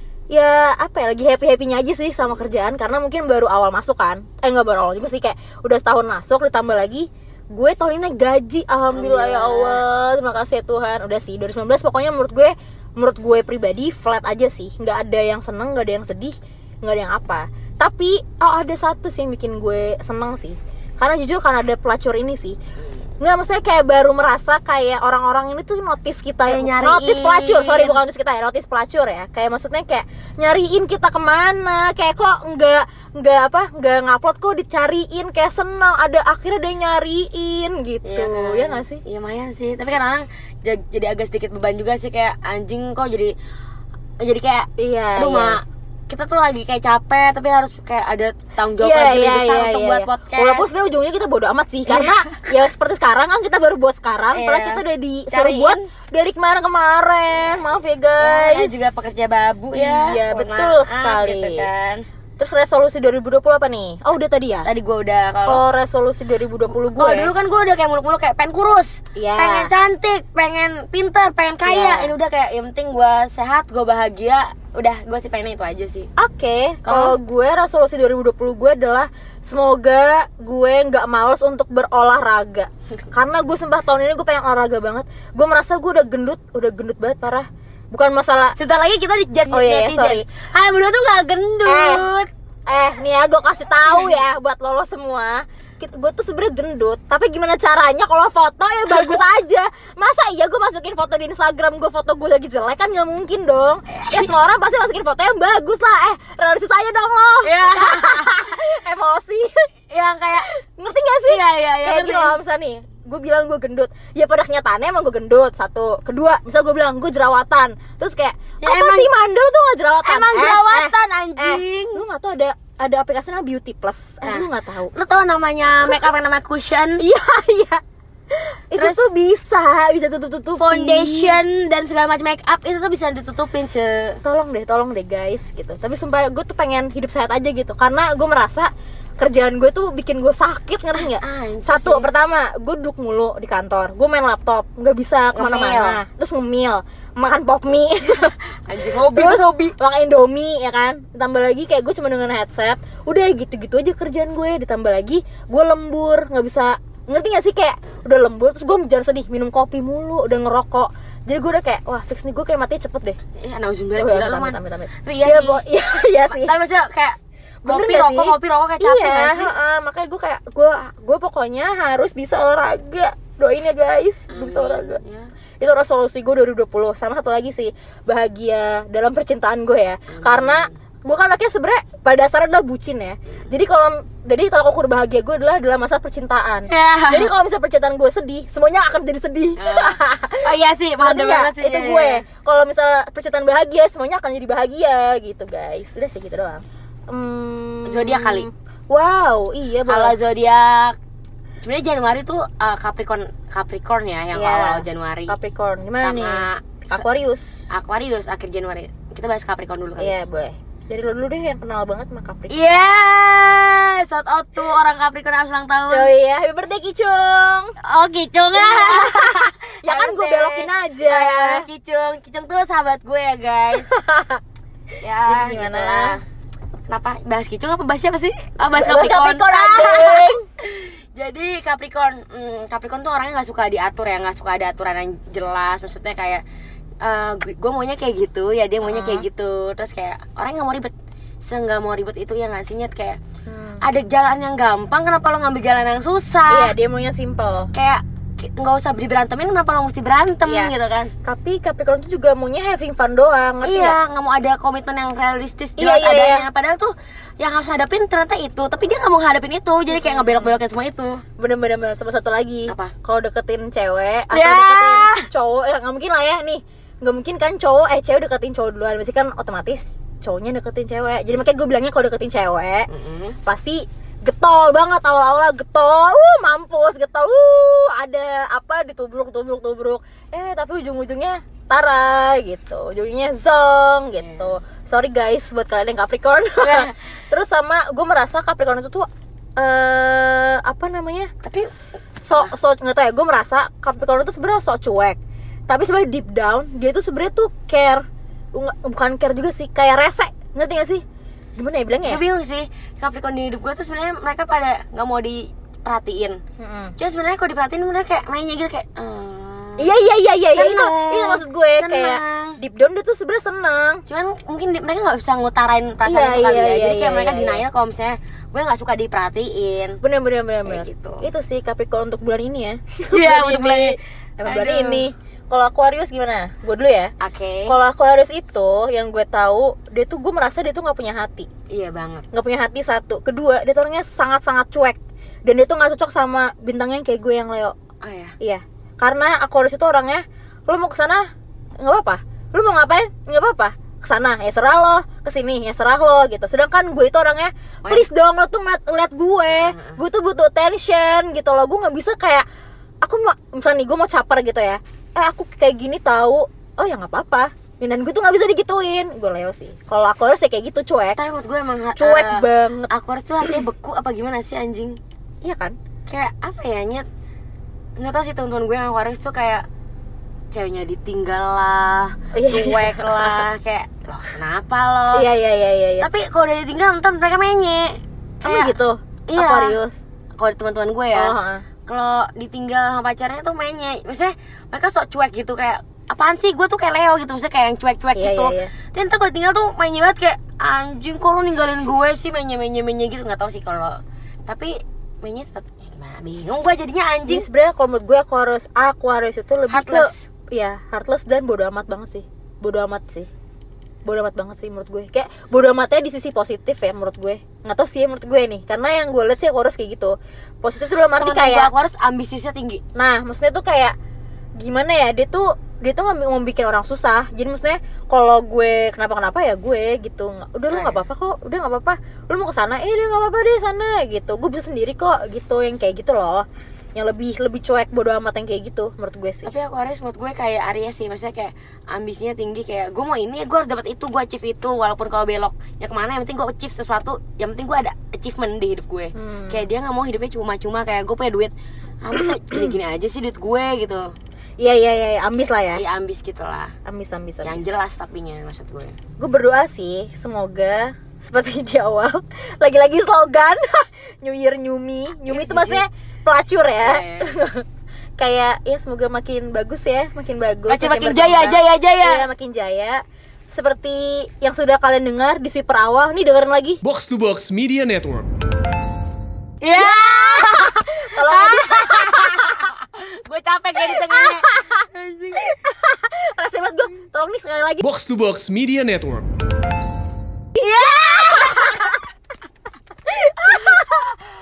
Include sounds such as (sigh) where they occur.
ya apa ya lagi happy happynya aja sih sama kerjaan karena mungkin baru awal masuk kan eh nggak baru awal juga sih kayak udah setahun masuk ditambah lagi gue tahun ini naik gaji alhamdulillah ya Allah terima kasih ya Tuhan udah sih 2019 pokoknya menurut gue menurut gue pribadi flat aja sih nggak ada yang seneng nggak ada yang sedih nggak ada yang apa tapi oh ada satu sih yang bikin gue seneng sih karena jujur karena ada pelacur ini sih nggak maksudnya kayak baru merasa kayak orang-orang ini tuh notice kita Kayak nyariin. notice pelacur sorry bukan notice kita ya notice pelacur ya kayak maksudnya kayak nyariin kita kemana kayak kok nggak nggak apa nggak ngupload kok dicariin kayak senang ada akhirnya ada yang nyariin gitu kan? ya nggak sih Iya lumayan sih. Tapi kadang jadi, jadi agak sedikit beban juga sih kayak anjing kok jadi jadi kayak Iya, aduh iya. Ma, kita tuh lagi kayak capek tapi harus kayak ada tanggung jawab Iya, lagi iya, besar iya, untuk iya, buat iya. podcast. Walaupun sebenarnya ujungnya kita bodo amat sih (laughs) Karena ya seperti sekarang kan kita baru buat sekarang Iya. Padahal kita udah disuruh Cariin. buat dari kemarin-kemarin Maaf ya guys Ya, juga pekerja babu ya. Iya, Mohon betul maaf, sekali. gitu kan. Terus resolusi 2020 apa nih? Oh udah tadi ya? Tadi gue udah kalau Kalau resolusi 2020 gue Kalau dulu kan gue udah kayak muluk-muluk kayak pengen kurus, ya? Iya. pengen cantik, pengen pinter, pengen kaya. Iya. Ini udah kayak yang penting gue sehat, gue bahagia. Udah gue sih pengen itu aja sih. Oke, kalau Kalau- gue resolusi 2020 gue adalah semoga gue nggak males untuk berolahraga. Karena gue sembah tahun ini gue pengen olahraga banget. Gue merasa gue udah gendut, udah gendut banget parah. Bukan masalah Sebentar lagi kita di judge Oh iya, iya, netizen. sorry. Kalian berdua tuh gak gendut. Eh, eh nih ya gue kasih tahu ya buat lo, lo semua. gue tuh sebenernya gendut tapi gimana caranya kalau foto ya bagus aja masa iya gue masukin foto di Instagram gue foto gue lagi jelek kan nggak mungkin dong ya semua orang pasti masukin foto yang bagus lah eh realistis aja dong lo ya (laughs) emosi yang kayak ngerti gak sih Iya, iya, iya, kayak ngerti. gini loh misalnya nih gue bilang gue gendut ya pada kenyataannya emang gue gendut satu kedua misal gue bilang gue jerawatan terus kayak Ya, apa emang- sih mandul tuh gak jerawatan Emang jerawatan, anjing. eh, lu gak tau ada ada aplikasi namanya Beauty Plus eh, Nah. lu gak tahu lu tau namanya make up yang namanya cushion iya iya itu Terus- tuh bisa bisa tutup tutup foundation dan segala macam make up itu tuh bisa ditutupin ce tolong deh tolong deh guys gitu tapi sumpah gue tuh pengen hidup sehat aja gitu karena gue merasa kerjaan gue tuh bikin gue sakit ngerti nggak Anjir satu Ah, sih. pertama gue duduk mulu di kantor gue main laptop nggak bisa kemana-mana terus ngemil makan pop mie anjing (laughs) hobi terus makan indomie ya kan tambah lagi kayak gue cuma dengan headset udah gitu-gitu aja kerjaan gue ditambah lagi gue lembur nggak bisa ngerti gak sih kayak udah lembur terus gue jangan sedih minum kopi mulu udah ngerokok jadi gue udah kayak wah fix nih gue kayak mati cepet deh ya nauzubillah Oh, gila lu amit, man amit, amit, amit. Tapi iya Iya, sih. bo- iya, iya sih. tapi maksudnya kayak Bener kopi nggak rokok sih? kopi rokok kayak capek iya, nggak sih heeh, makanya gue kayak gue gue pokoknya harus bisa olahraga. Doain ya guys, gue bisa olahraga. Ya. Itu resolusi gue 2020 sama satu lagi sih bahagia dalam percintaan gue ya. Hmm. Karena gue kan anaknya sebenernya pada dasarnya adalah bucin ya jadi kalau jadi kalau ukur bahagia gue adalah dalam masa percintaan Ya. jadi kalau misalnya percintaan gue sedih semuanya akan jadi sedih (laughs) (laughs) oh iya sih Ngerti mantep nggak? banget sih itu iya, gue iya. kalau misalnya percintaan bahagia semuanya akan jadi bahagia gitu guys udah sih gitu doang hmm, Zodiak kali. wow iya kalau boleh zodiak sebenarnya Januari tuh uh, Capricorn Capricorn ya yang Iya. awal Januari Capricorn gimana Sama- nih Aquarius Aquarius akhir Januari kita bahas Capricorn dulu kali iya boleh dari lo dulu deh yang kenal banget sama Capricorn Iya, Yes, shout out tuh orang Capricorn yang habis ulang tahun. oh iya happy birthday Kicung Oh, Kicung (laughs) ah. (laughs) ya kan gue Happy belokin birthday. aja Ah, Kicung, Kicung tuh sahabat gue ya, (laughs) guys. ya, Jadi gimana? gitu lah. Kenapa bahas Kicung apa bahas siapa sih? Oh, bahas Bahas Capricorn. Capricorn, Ah. (laughs) anjing. Jadi Capricorn, hmm, Capricorn tuh orangnya nggak suka diatur ya, nggak suka ada aturan yang jelas. Maksudnya kayak gue maunya kayak gitu, ya dia maunya Ah. kayak gitu. Terus kayak orang nggak mau ribet, seenggak mau ribet itu ya nggak sih Nyet? kayak ada jalan yang gampang, kenapa lo ngambil jalan yang Hmm. iya susah? dia maunya simple Kayak ki- nggak usah beri berantemin, kenapa lo mesti berantem Iya. gitu kan? tapi Capricorn tuh juga maunya having fun doang ngerti nggak? Iya, nggak mau ada komitmen yang realistis Iya, jelas iya, adanya. iya. Padahal tuh yang harus hadapin ternyata itu, tapi dia nggak mau hadapin itu, jadi kayak ngebelok-belokin semua itu. bener-bener bener. sama satu lagi Apa? kalau deketin cewek atau Ya. deketin cowok ya nggak mungkin lah ya nih nggak mungkin kan cowok eh cewek deketin cowok duluan pasti kan otomatis cowoknya deketin cewek jadi makanya gue bilangnya kalau deketin cewek Mm. pasti getol banget awal-awal getol uh mampus getol uh ada apa ditubruk tubruk tubruk eh tapi ujung-ujungnya tara gitu ujungnya zong gitu sorry guys buat kalian yang Capricorn (laughs) terus sama gue merasa Capricorn itu tuh eh apa namanya Tapi so so nggak tau ya gue merasa Capricorn itu sebenarnya sok cuek tapi sebenarnya deep down dia tuh sebenarnya tuh care Nggak- bukan care juga sih kayak rese ngerti gak sih gimana ya bilangnya ya gue bingung sih Capricorn di hidup gue tuh sebenarnya mereka pada nggak mau diperhatiin. Mm-mm. Cuma sebenarnya kalau diperhatiin mereka kayak mainnya gitu kayak. "Hmm." iya iya iya iya iya, itu Seneng. itu maksud gue kayak Seneng. deep down dia tuh sebenarnya seneng cuman mungkin di- mereka nggak bisa ngutarain perasaan Iya, itu kali iya, ya iya, jadi kayak iya, mereka iya. denial kalau misalnya gue nggak suka diperhatiin bener bener bener, bener. gitu. itu sih Capricorn untuk bulan ini ya (laughs) Iya, untuk bulan ini. Emang bulan Aduh. ini kalau Aquarius gimana gue dulu ya oke kalau Aquarius itu yang gue tahu dia tuh gue merasa dia tuh nggak punya hati iya banget nggak punya hati satu kedua dia tuh orangnya sangat sangat cuek dan dia tuh nggak cocok sama bintangnya yang kayak gue yang Leo oh ya iya karena Aquarius itu orangnya lu mau kesana nggak apa-apa lu mau ngapain nggak apa-apa kesana ya serah lo kesini ya serah lo gitu sedangkan gue itu orangnya please dong lo tuh ngeliat, ngeliat gue gue tuh butuh attention gitu loh gue nggak bisa kayak aku mau misalnya nih gue mau caper gitu ya eh aku kayak gini tahu oh ya nggak apa-apa dan gue tuh nggak bisa digituin gue Leo sih kalau Aquarius ya kayak gitu cuek tapi menurut gue emang ha- Cuek eh, banget. aku harus tuh hatinya beku apa gimana sih anjing iya kan kayak apa ya nyet nggak tau sih teman-teman gue yang Aquarius tuh kayak ceweknya ditinggal lah Iya. cuek lah kayak loh kenapa lo Iya iya iya iya. iya. tapi kalau udah ditinggal ntar mereka mainnya Kamu gitu. iya. Aquarius. kalau di teman-teman gue ya Oh, heeh. kalau ditinggal sama pacarnya tuh mainnya maksudnya mereka sok cuek gitu kayak apaan sih gue tuh kayak Leo gitu maksudnya kayak yang cuek-cuek Iya, gitu iya, iya. dan ntar kalau ditinggal tuh mainnya banget kayak anjing kok lu ninggalin gue sih mainnya mainnya mainnya gitu nggak tahu sih kalau tapi mainnya tetap ya gimana bingung gua jadinya anjing Jadi sebenarnya kalau menurut gue Aquarius, Aquarius itu lebih Iya. Heartless. ke ya heartless dan bodoh amat banget sih. Bodoh amat sih. Bodoh amat banget sih menurut gue. Kayak bodoh amatnya di sisi positif ya menurut gue. Nggak tau sih ya menurut gue nih. Karena yang gue lihat sih Aquarius kayak gitu. Positif tuh dalam arti Teman-teman kayak gua aku harus ambisiusnya tinggi Nah, maksudnya tuh kayak gimana ya? Dia tuh dia tuh nggak mau bikin orang susah. Jadi maksudnya kalau gue kenapa-kenapa ya gue gitu. Nggak- Nah, Udah lu iya. nggak apa-apa kok. Udah nggak apa-apa. Lu mau ke sana? Eh, dia nggak apa-apa deh sana gitu. Gue bisa sendiri kok gitu. Yang kayak gitu loh. Yang lebih lebih cuek bodo amat yang kayak gitu menurut gue sih. tapi aku harus menurut gue kayak Aries sih maksudnya kayak ambisinya tinggi kayak gue mau ini gue harus dapat itu gue achieve itu walaupun kalau belok ya kemana yang penting gue achieve sesuatu yang penting gue ada achievement di hidup gue kayak dia nggak mau hidupnya cuma-cuma kayak gue punya duit apa sih gini-gini aja sih duit gue gitu Iya iya iya, iya, ambis lah ya. ya ambis gitulah Ambis ambis ambis. yang jelas tapinya maksud gue Gue berdoa sih semoga seperti (laughs) di awal lagi-lagi slogan (laughs) New Year New Me. New Me itu maksudnya pelacur Iya, ya. iya. Kayak ya semoga makin bagus ya, makin bagus. Makin- makin jaya, jaya, jaya. Iya, makin jaya. Seperti yang sudah kalian dengar di sweeper awal, nih dengerin lagi. Box to Box Media Network. ya Kalau Ah. (laughs) ada gue capek kayak di tengahnya rasa banget gue, tolong nih sekali lagi. Box to Box Media Network. Ya